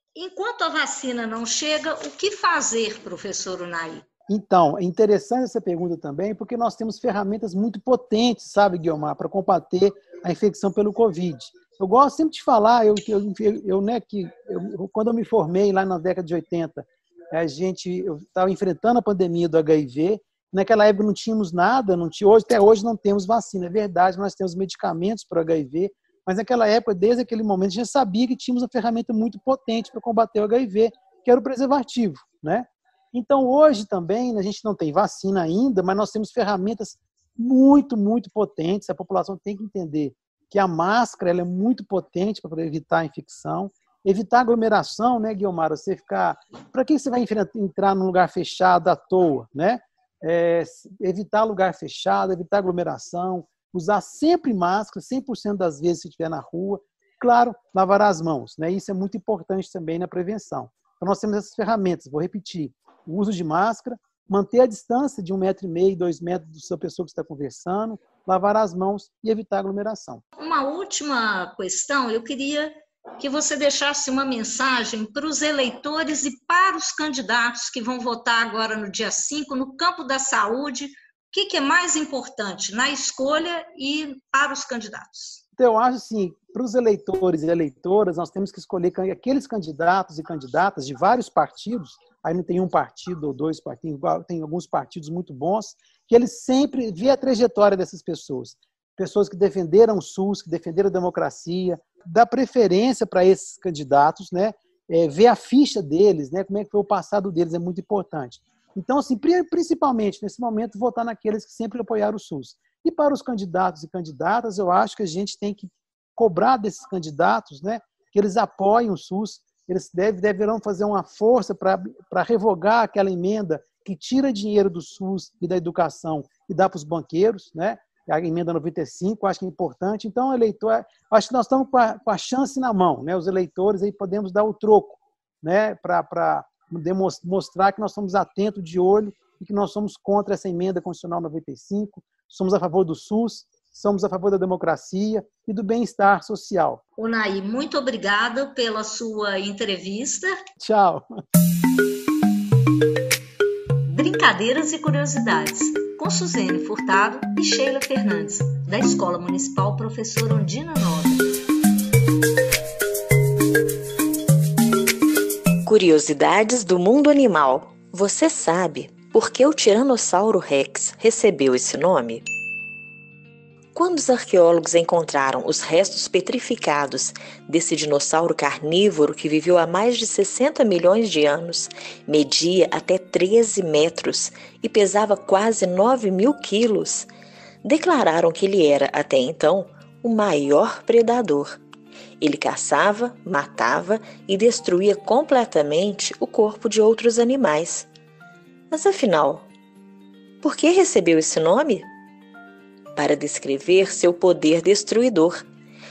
Enquanto a vacina não chega, o que fazer, professor Unai? Então, é interessante essa pergunta também, porque nós temos ferramentas muito potentes, sabe, Guilmar, para combater a infecção pelo Covid. Eu gosto sempre de falar, eu, eu, eu né, que eu, quando eu me formei lá na década de 80, a gente estava enfrentando a pandemia do HIV. Naquela época não tínhamos nada, não tinha, hoje, até hoje não temos vacina, é verdade, nós temos medicamentos para o HIV, mas naquela época, desde aquele momento, a já sabia que tínhamos uma ferramenta muito potente para combater o HIV, que era o preservativo, né? Então, hoje também, a gente não tem vacina ainda, mas nós temos ferramentas muito, muito potentes. A população tem que entender que a máscara ela é muito potente para evitar a infecção. Evitar aglomeração, né, Guilmar? Você ficar. Para que você vai entrar num lugar fechado à toa, né? É, evitar lugar fechado, evitar aglomeração, usar sempre máscara, 100% das vezes se estiver na rua. Claro, lavar as mãos, né? Isso é muito importante também na prevenção. Então, nós temos essas ferramentas, vou repetir: o uso de máscara, manter a distância de um metro e meio, dois metros da pessoa que está conversando, lavar as mãos e evitar aglomeração. Uma última questão, eu queria que você deixasse uma mensagem para os eleitores e para os candidatos que vão votar agora no dia 5, no campo da saúde. O que é mais importante na escolha e para os candidatos? Então, eu acho assim, para os eleitores e eleitoras, nós temos que escolher aqueles candidatos e candidatas de vários partidos aí não tem um partido ou dois partidos, tem alguns partidos muito bons, que eles sempre vê a trajetória dessas pessoas. Pessoas que defenderam o SUS, que defenderam a democracia, dá preferência para esses candidatos, né? É, ver a ficha deles, né? Como é que foi o passado deles é muito importante. Então, assim, principalmente nesse momento, votar naqueles que sempre apoiaram o SUS. E para os candidatos e candidatas, eu acho que a gente tem que cobrar desses candidatos, né? Que eles apoiem o SUS, eles deve, deverão fazer uma força para revogar aquela emenda que tira dinheiro do SUS e da educação e dá para os banqueiros, né? a emenda 95, acho que é importante. Então, eleitor, acho que nós estamos com a, com a chance na mão, né? os eleitores aí podemos dar o troco né? para demonstrar que nós somos atentos de olho e que nós somos contra essa emenda constitucional 95, somos a favor do SUS somos a favor da democracia e do bem-estar social. Unai, muito obrigada pela sua entrevista. Tchau. Brincadeiras e curiosidades com Suzane Furtado e Sheila Fernandes, da Escola Municipal Professor Ondina Nova. Curiosidades do mundo animal. Você sabe por que o Tiranossauro Rex recebeu esse nome? Quando os arqueólogos encontraram os restos petrificados desse dinossauro carnívoro que viveu há mais de 60 milhões de anos, media até 13 metros e pesava quase 9 mil quilos, declararam que ele era, até então, o maior predador. Ele caçava, matava e destruía completamente o corpo de outros animais. Mas afinal, por que recebeu esse nome? para descrever seu poder destruidor.